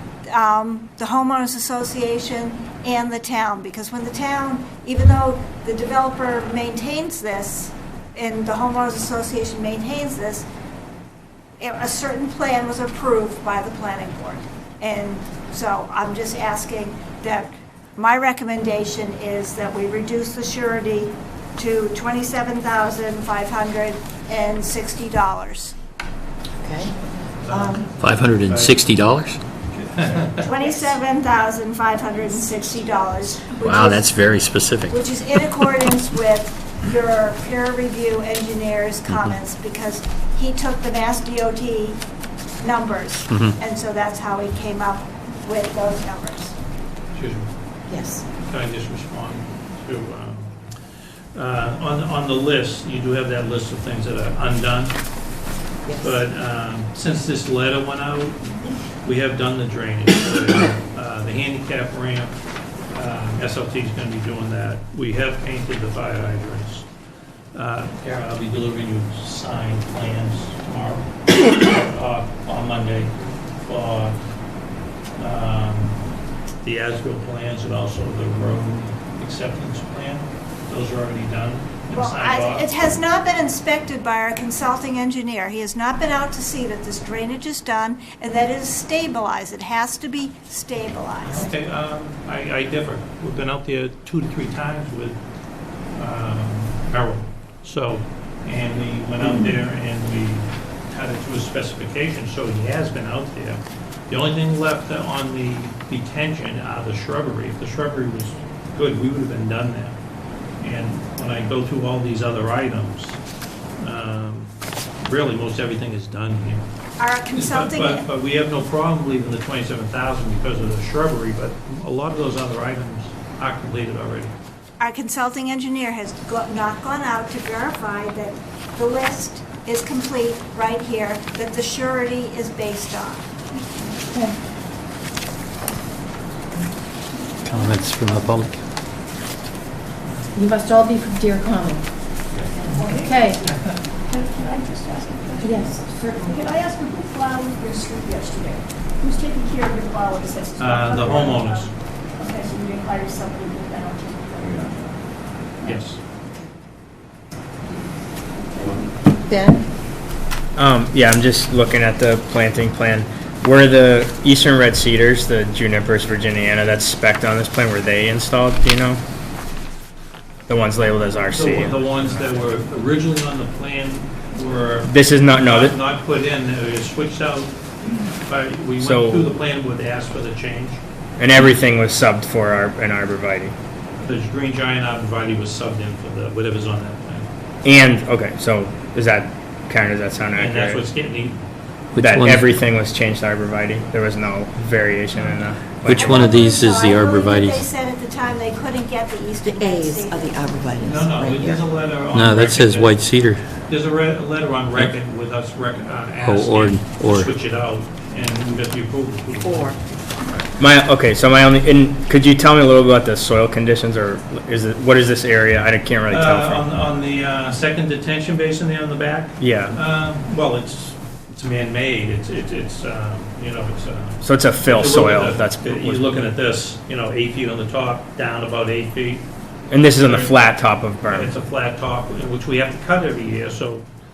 um, the homeowners association, and the town. Because when the town, even though the developer maintains this, and the homeowners association maintains this, a a certain plan was approved by the planning board. And so I'm just asking that, my recommendation is that we reduce the surety to $27,560. Okay. $560? $27,560. which Wow, is- that's very specific. Which is in accordance with your peer review engineer's comments, because he took the Mass DOT numbers, and so that's how he came up with those numbers. Excuse me, Yes. can I just respond to, um, uh, on, on the list, you do have that list of things that are undone, Yes. but um, since this letter went out, we have done the drainage. Uh, The handicap ramp, uh, SLT's going to be doing that. We have painted the fire hydrants. Uh, Karen, I'll be delivering you signed plans tomorrow, uh, on Monday, for um, the ASBIL plans and also the road acceptance plan. Those are already done and Well, signed I- it off. has not been inspected by our consulting engineer. He has not been out to see that this drainage is done and that it is stabilized. It has to be stabilized. Okay, um, I I differ. We've been out there two to three times with um, Merrill. So, and we went out there and we cut it to a specification, so he has been out there. The only thing left on the detention are the shrubbery. If the shrubbery was good, we would have been done there. And when I go through all these other items, um, really, most everything is done here. Our But- consulting, But, but we have no problem leaving the twenty-seven thousand because of the shrubbery, but a lot of those other items are completed already. our consulting engineer has go- not gone out to verify that the list is complete right here, that the surety is based on. Comments from the public? You must all be from Deer Common. Okay. Can can I just ask a question? Yes, certainly. Can I ask who plowed your street yesterday? Who's taking care of your flowers? That's- Uh, the homeowners. Okay, so you hire somebody to do that? Yes. Ben? Um, yeah, I'm just looking at the planting plan. Were the eastern red cedars, the junipers virginiana that's specced on this plan, were they installed, do you know? The ones labeled as The, the RC? ones that were originally on the plan were This is not, no, not thi- not put in, they were switched out. But we went So- through the plan with, asked for the change. and everything was subbed for our, an arborvitae. The green giant arborvitae was subbed in for the, whatever's on that plan. And, okay, so is that, Karen, does that sound And that's accurate? what's getting, Which That one- everything was changed to arborvitae? There was no variation in the? Which I one of believe these is so. the I believe that They arborvitae? said at the time they couldn't get the The eastern red A's are cedar. the arborvitae. no, no, right there's a here. letter on. No, that record says white cedar. There's a re- a letter on record with us rec- uh, Oh, or- asking or. to switch it out and get the approval. Or, My, okay, so my only, and could you tell me a little about the soil conditions or is it, what is this area? I can't really Uh, tell On, on the uh, second detention basin there on the back, from, yeah. uh, well, it's, it's man-made, it's, it's- it's, um, you know, it's. uh, So it's a fill if you're looking soil, at- that's, You're looking at this, you know, eight feet on the top, down about eight feet, and this is on the flat top of and it's berm. a flat top, which we have to cut every year, so,